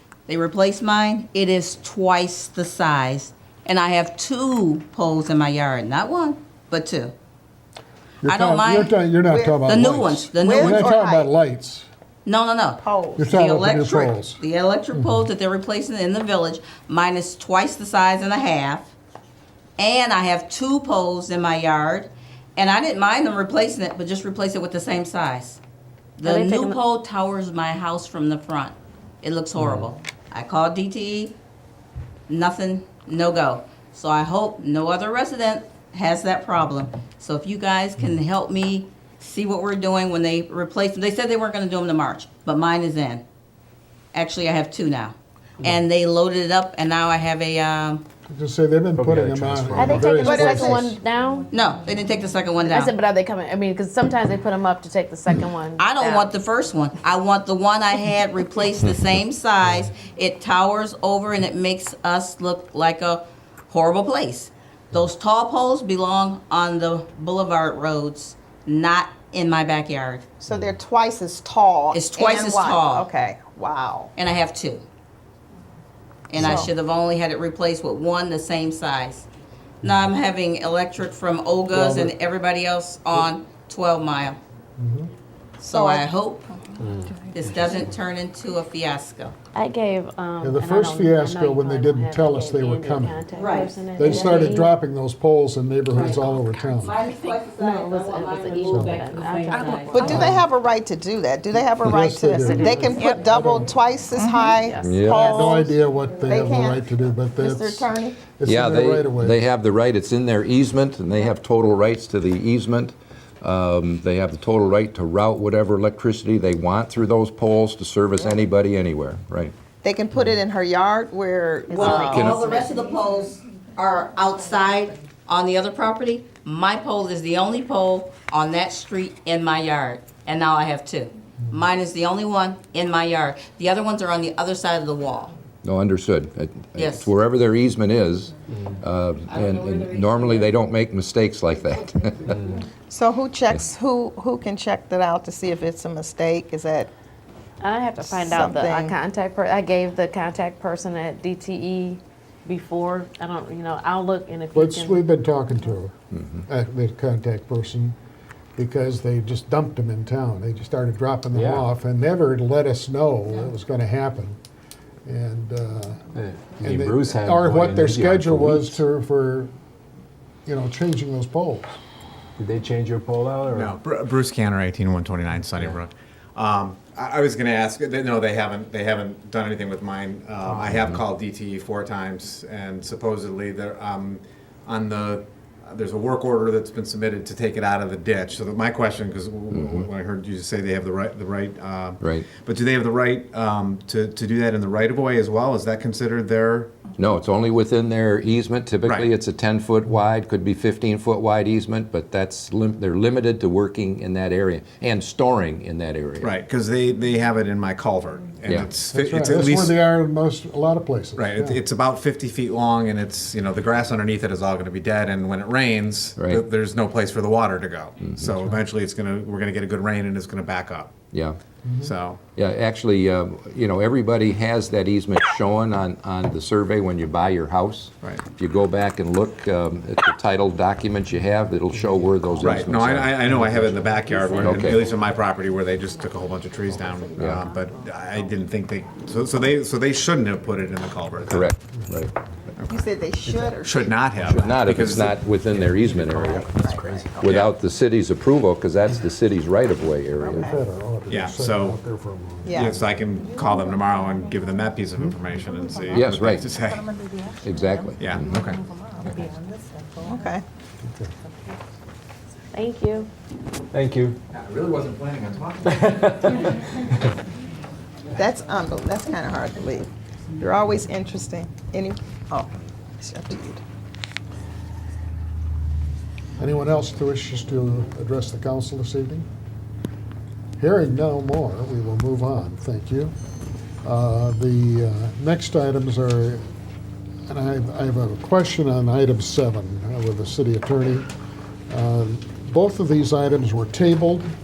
They replaced mine. It is twice the size. And I have two poles in my yard, not one, but two. You're I don't talking- mind- You're, ta- you're not Where- talking about The new lights. ones, the Where- new You're not ones. Where- talking about Right. lights. No, no, no. Poles. You're The talking about the new electric, poles. the electric poles that they're replacing in the village, mine is twice the size and a half. And I have two poles in my yard, and I didn't mind them replacing it, but just replace it with the same size. Are The they new taking- Mm-hmm. pole towers my house from the front. It looks horrible. I called DTE, nothing, no go. So I hope no other resident has that problem. So if you guys can Mm-hmm. help me see what we're doing when they replace them, they said they weren't gonna do them to March, but mine is in. Actually, I have two now. And they loaded it up and now I have a, um, Just say they've been But we putting gotta them on. transfer Are they in various taking the What is places. second one down? no, they didn't take the second one I said, down. but are they coming? I mean, because sometimes they put them up to take the second one. I don't down. want the first one. I want the one I had replaced the same size. It towers over and it makes us look like a horrible place. Those tall poles belong on the boulevard roads, not in my backyard. So they're twice as tall. It's twice and as wide. tall. Okay. Wow. And I have two. And I So- should have only had it replaced with one the same size. Now I'm having electric from Olga's and everybody else on 12 Mile. Mm-hmm. So So I- I hope this doesn't turn into a fiasco. I gave. Yeah, Um, the and I first don't- I know you fiasco when they probably don't didn't have tell it, us I they gave were Andy a coming. contact Right. person and They he- started dropping those poles in neighborhoods all over town. Mine is twice the No, it was, it was an email. that I got. But do Uh-huh. they have a right to do that? Do they have a right Yes, to? they do. They can put double, twice Mm-hmm. as high Yeah. I have no poles. idea what they They have the can't. right to do, but that's, Mr. it's Attorney. Yeah, in they, their right of way. they have the right, it's in their easement, and they have total rights to the easement. Um, They have the total right to route whatever electricity they want through those poles to service anybody, anywhere, right? They can put it in her yard where. Wow. Well, all the rest of the poles are outside on the other property. My pole is the only pole on that street in my yard, and now I have two. Mine is the only one in my yard. The other ones are on the other side of the wall. No, understood. It- Yes. It's wherever their easement is, Mm. uh, and and normally they don't make mistakes like that. So who checks? Who who can check that out to see if it's a mistake? Is that? I have to find out the uh, Something. contact per, I gave the contact person at DTE before. I don't, you know, I'll look and if you Let's, can. we've been talking to her, Mm-hmm. uh, the contact person, because they just dumped them in town. They just started dropping them Yeah. off and never let us know it was going to happen. And, uh, Yeah. and they- Bruce had or one what in their his yard for schedule was weeks. to, for, you know, changing those poles. Did they change your poll out or? No, Bru- Bruce Canner, eighteen one twenty nine Sunnybrook. Um, I, I was going to ask. th- No, they haven't. They haven't done anything with mine. Um, I have called DTE four times, and supposedly they're um, on the. There's a work order that's been submitted to take it out of the ditch. So that my question, because when I heard you say they have the right, the Mm-hmm. right, uh, Right. But do they have the right um, to to do that in the right of way as well? Is that considered their? No, it's only within their easement. Typically, Right. it's a 10-foot wide, could be 15-foot wide easement, but that's, lim- they're limited to working in that area and storing in that area. Right, because they, they have it in my culvert, and Yeah. it's That's right. it's at That's where least they are in most, a lot of places. Right. It's, yeah. it's about 50 feet long, and it's, you know, the grass underneath it is all going to be dead. And when it rains, Right. Mm-hmm. th- there's no place for the water to go. So eventually it's going to, we're going to get a good rain and it's going to back up. Yeah. So, Yeah, actually, uh, you know, everybody has that easement shown on, on the survey when you buy your house. Right. If you go back and look um, at the title documents you have, it'll show where those right. easements are. No, I, I- I know I have it in the backyard, where, Okay. at least in my property, where they just took a whole bunch of trees down. Yeah. Um, but I didn't think they, so, so they so they shouldn't have put it in the culvert. then. Correct, right. You said they should or Should not have. Not if because it's not within their easement area. That's crazy. Without the city's approval, because that's the city's right-of-way area. Had our auditor Yeah, sit so- out there for a moment. Yeah. Yes, I can call them tomorrow and give them that piece of information and see. Yes, what they right. to say. Exactly. Yeah, okay. Okay. Thank you. Thank you. That's unbel- That's kind of hard to believe. You're always interesting. Any? Oh, it's up to you. Anyone else who wishes to address the council this evening? Hearing no more, we will move on. Thank you. Uh, The uh, next items are, and I have- I have a question on item seven uh, with the city attorney. Uh, Both of these items were tabled,